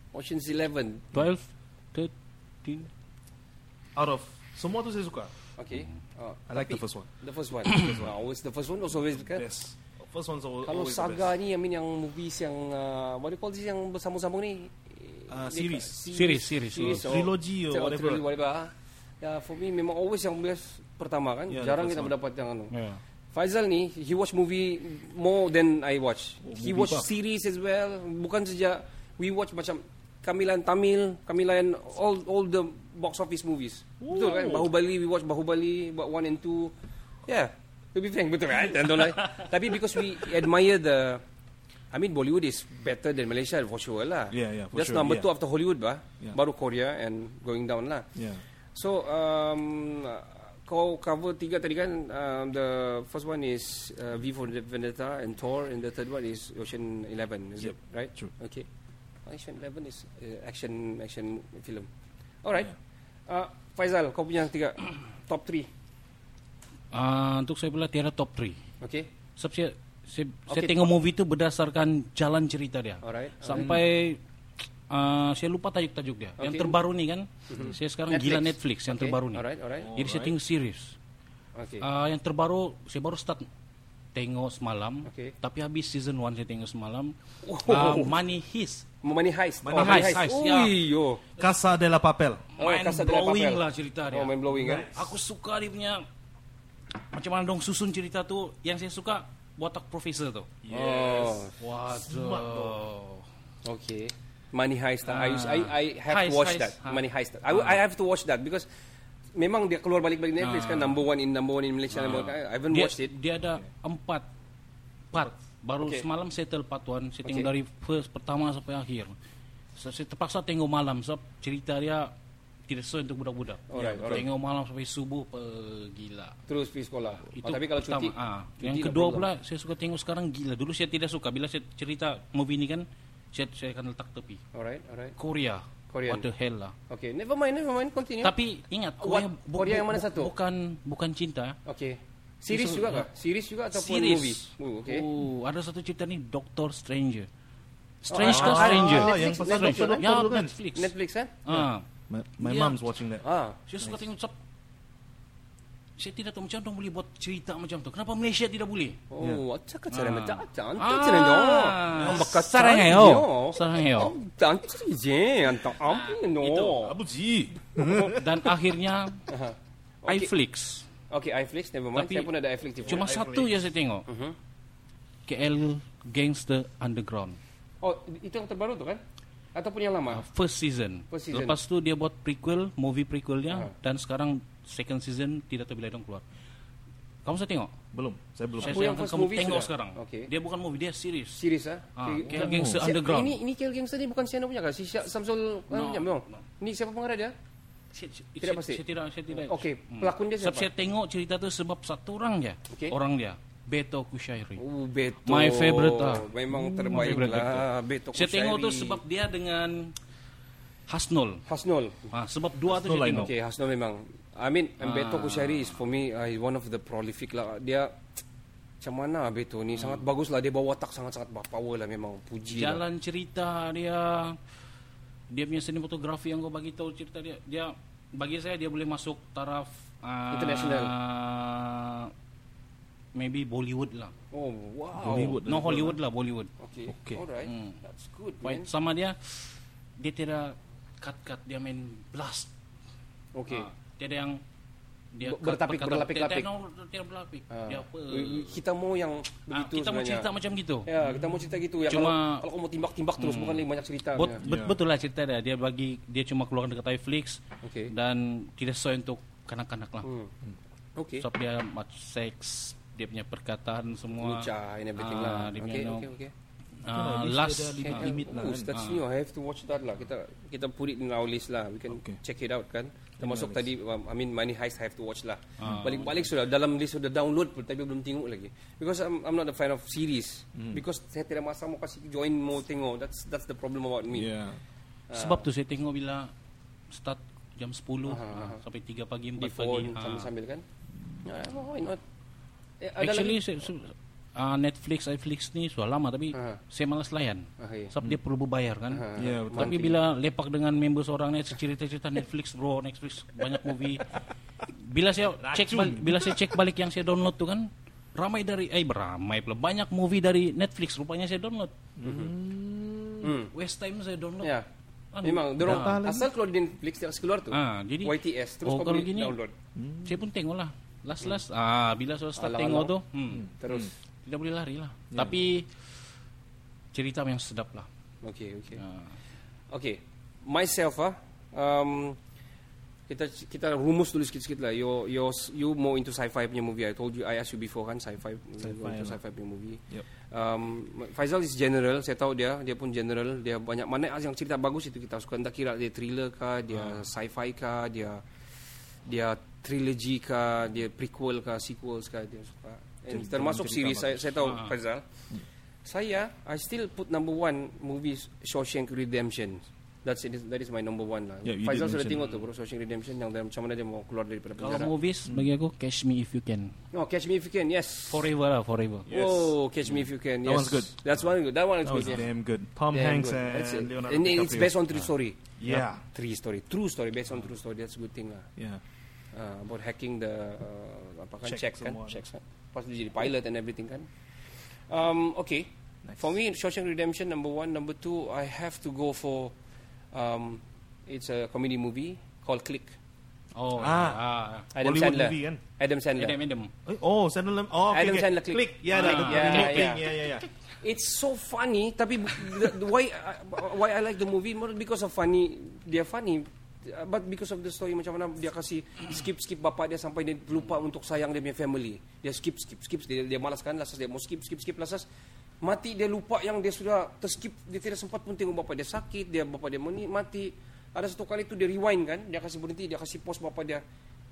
Ocean's Eleven. 12 13 Out of semua tu saya suka. Okay. Oh, I like the tapi- first one. The first one. Wow, always the first one was always kan. Yes. First one's always, Kalau always saga the ni, I best. mean yang movies yang uh, what do you call this yang bersambung-sambung ni? Ah, Dia- series. Series, series, series or trilogy or or whatever. trilogy, whatever. ah. Ya, for me memang always yang best pertama kan. Yeah, Ya, the Jarang first kita one. mendapat yang anu. Yeah. Faizal ni he watch movie more than I watch. he movie watch buff. series as well. Bukan saja we watch macam Kamilan Tamil, Kamilan all all the box office movies. Betul kan? Bahubali we watch Bahubali but one and two. Yeah. To be frank betul kan? Don't lie. Tapi because we admire the I mean Bollywood is better than Malaysia for sure lah. Yeah, yeah, for That's sure, number yeah. two after Hollywood bah. Yeah. Baru Korea and going down lah. Yeah. So um, kau cover tiga tadi kan um, the first one is uh, V for Vendetta and Thor and the third one is Ocean Eleven is Yep, it right? true. Okay. Ocean Eleven is uh, action action film. Alright. Uh, Faizal kau punya tiga top three. Ah, untuk saya pula tiada top 3. Okay. Sebab saya saya, saya Okay, tengok movie tu berdasarkan jalan cerita dia. Alright, Sampai ah, saya lupa tajuk-tajuk dia. Yang Okay. terbaru ni kan. Saya sekarang Mhm. Netflix. gila Netflix yang Okay, terbaru ni. alright, alright. Jadi saya tengok series. Okay. Ah, yang terbaru saya baru start tengok semalam. Okay. Tapi habis season 1 saya tengok semalam. Oh. Ah, Money Heist. Money heist. Money Heist, Heist, Ui, yeah. yo. Casa de la Papel. Oh, Mind Casa de la blowing Papel. lah cerita dia. Oh, mind blowing kan? Aku suka dia punya macam mana dong susun cerita tu. Yang saya suka botak profesor tu. Oh, Waduh. Okay. Money Heist. lah. I, used, I, I have Ah. to Heist, watch heist, that. ha. Money Heist. I, will- I have to watch that because memang dia keluar balik-balik Netflix kan number one in number one in Malaysia. Number one. I haven't Ah. Dia, watched it. dia ada empat part. Baru Okay. semalam settle part one. Saya tengok Okay. dari first pertama sampai akhir. So, saya terpaksa tengok malam sebab cerita dia tidak sesuai untuk budak-budak. Alright, alright. Tengok malam sampai subuh eh, gila. Terus pergi sekolah. Itu oh, tapi kalau pertama, cuti, ah. cuti lah, yang tak kedua problem. pula saya suka tengok sekarang gila. Dulu saya tidak suka bila saya cerita movie ini kan saya saya akan letak tepi. Alright, alright. Korea. Korean. What the hell lah. Okay, never mind, never mind. Continue. Tapi ingat Korea, What- Korea yang mana satu? Bukan bukan cinta. okay. Series Itu- ah. juga kah? Series juga ataupun Series. movie? Oh, okay. Oh, ada satu cerita ni Doctor Stranger. Ah, Strange ke ah, Stranger? Ah, Netflix, yang pasal Netflix, doktor right? doktor Ya, tu kan. Netflix. Netflix kan? Ah. My, my Yeah. mom's watching that. Ah. Saya suka tengok sebab saya tidak tahu macam orang boleh buat cerita macam tu. Kenapa Malaysia tidak boleh? Oh, acak acak macam acak. Ah. Acak acak. Sarangai, oh. Sangheo. Tanti je, antak ampun Ah. Itu. no. Abu Ji. Dan akhirnya Aha. Okay. iFlix. Okay, iFlix, never mind. Tapi- Saya pun ada iFlix tipu. Cuma satu yang saya tengok. Mhm. KL Gangster Underground. Oh, itu yang terbaru tu kan? Ataupun yang lama? First season. First season. Ah. Lepas tu dia buat prequel, movie prequelnya dan sekarang second season tidak tahu bila dia orang keluar. Kamu saya tengok. Belum, saya belum. Saya Oh, yang sayangkan first kamu movie tengok sudah? sekarang. Okay. Dia bukan movie, dia series. Series ah. Ah, Okay. KL Gangster Si- Underground. Ini ini KL Gangster ni bukan Siana punya kan? Si Syak- Samsul No, no, punya, no. no. Ni siapa pengarah dia? Saya- saya- Tidak saya- pasti? Saya tidak, saya tidak. Okey, pelakon dia Sebab siapa? saya tengok cerita tu sebab satu orang je. Okey. Orang dia. Beto Kushairi. Oh, Beto. My favourite ah. Memang My terbaik favourite lah. actor. Beto Saya tengok tu Kushairi. sebab dia dengan Hasnul. Hasnul. Ha, sebab dua tu Hasnul saya I tengok. Okay, Hasnul memang. I mean, ah. Beto Kusyari is for me uh, is one of the prolific lah. Dia macam mana Beto ni sangat bagus lah. Dia bawa watak sangat-sangat power lah memang. Puji Hmm. lah. Jalan cerita dia dia punya seni fotografi yang kau bagi tahu cerita dia dia bagi saya dia boleh masuk taraf ah, International. maybe Bollywood lah. Oh, wow. Bollywood. No Hollywood lah Bollywood. Okay. Okay. Alright. Hmm. That's good, man. Baik, sama dia dia tidak cut-cut dia main blast. Okay. Ah, dia ada yang dia Ber- bertapik, kata- kata- berlapik-lapik. Dia, dia, dia berlapik. Ah. Dia apa? Kita mau yang Ah, kita begitu mau sebenarnya. cerita macam gitu. Ya, kita mau cerita gitu. Ya, Cuma- Hmm. kalau, kalau kau mau timbak-timbak terus bukan lagi banyak cerita. Bot, punya. bet- betul lah cerita dia. Dia bagi dia cuma keluarkan dekat Netflix Okey. dan tidak sesuai untuk kanak-kanak lah. Hmm. Okay. Sebab dia much sex, dia punya perkataan semua. Lucah and everything Ah, lah. dia Okay, punya okay, no- okay. Ah, Kan, at least last dia ada limit- ah, limit lah Oh, kan. that's new. I have to watch that lah. Kita kita put it in our list lah. We can Okay. check it out kan. Termasuk tadi, um, I mean Money Heist have to watch lah. Ah. Balik-balik sudah dalam list sudah download pun tapi belum tengok lagi. Because I'm, I'm not a fan of series. Hmm. Because saya tidak masa mau kasih join mau tengok. That's that's the problem about me. Yeah. sebab tu saya tengok bila start jam 10 ah, sampai 3 pagi 4 Di pagi. phone Ah. sambil-sambil kan. Yeah, why not? Eh, ada Actually saya, se- ah, Netflix, iFlix ni sudah lama tapi Ah. saya malas layan. lagi? Ah, yeah. Sebab dia perlu berbayar kan. Ah, Ya, betul. Tapi bila lepak dengan member seorang ni cerita-cerita Netflix bro, Netflix banyak movie. Bila saya cek balik, bila saya cek balik yang saya download tu kan ramai dari eh ramai pula banyak movie dari Netflix rupanya saya download. Mm-hmm. Hmm. Waste time saya download. Ya. Kan, Memang dorong Dah. asal keluar di Netflix dia harus keluar tu. Ah, jadi- YTS terus Oh, kau kalau boleh gini- download. Saya pun tengok lah. Last Hmm. last ah bila saya start Alang-alang. tengok tu hmm, Terus. tidak boleh lari lah. Tapi cerita yang sedap lah. Okay, okay. Ah. Okay, myself ah, um, kita kita rumus dulu sikit-sikit lah. Your your you more into sci-fi punya movie. I told you, I asked you before kan sci-fi, sci-fi into sci-fi punya movie. Yep. Um, Faizal is general, saya tahu dia, dia pun general, dia banyak mana yang cerita bagus itu kita suka. Entah kira dia thriller kah, dia sci-fi kah, dia dia trilogy kah, dia prequel kah, sequels kah, dia suka. And termasuk series saya, saya tahu Faizal. Saya I still put number one movies Shawshank Redemption. That's it, that is my number one lah. Yeah, you Faizal did sudah mention. tengok tu bro Shawshank Redemption yang dalam macam mana dia mau keluar daripada Kalau penjara. movies bagi aku Catch Me If You Can. No, Catch Me If You Can. Yes. Forever lah, forever. Yes. Whoa, Catch Me If You Can. That Yes. one's good. That's one good. That one is That good. was yes. damn good. Tom Damn Hanks good. That's it. and Leonardo And it's DiCaprio. Ah. based on true story. Yeah. Three story. True story based on true story. That's a good thing lah. Yeah. Uh, about hacking the uh, apa kan Check check, kan semua. check kan. Lepas tu jadi pilot and everything kan. Um, okay. For me, Shawshank Redemption number one, number two, I have to go for um, it's a comedy movie called Click. Oh, Ah. ah. Adam Hollywood Sandler. movie kan? Adam Sandler. Adam Adam. Eh, Oh, Sandler. Lem- Oh, okay, Adam okay. Sandler, Click. Click. Yeah, the, the Yeah, remote yeah. thing. Yeah, yeah, yeah. It's so funny tapi bu- the, the why I- why I like the movie more because of funny dia funny Uh, but because of the story macam mana dia kasih skip skip bapak dia sampai dia lupa untuk sayang dia punya family dia skip skip skip dia dia malas kan lasas dia mau skip skip skip lasas mati dia lupa yang dia sudah terskip dia tidak sempat pun tengok bapak dia sakit dia bapak dia meni, mati ada satu kali tu dia rewind kan dia kasih berhenti dia kasih pause bapak dia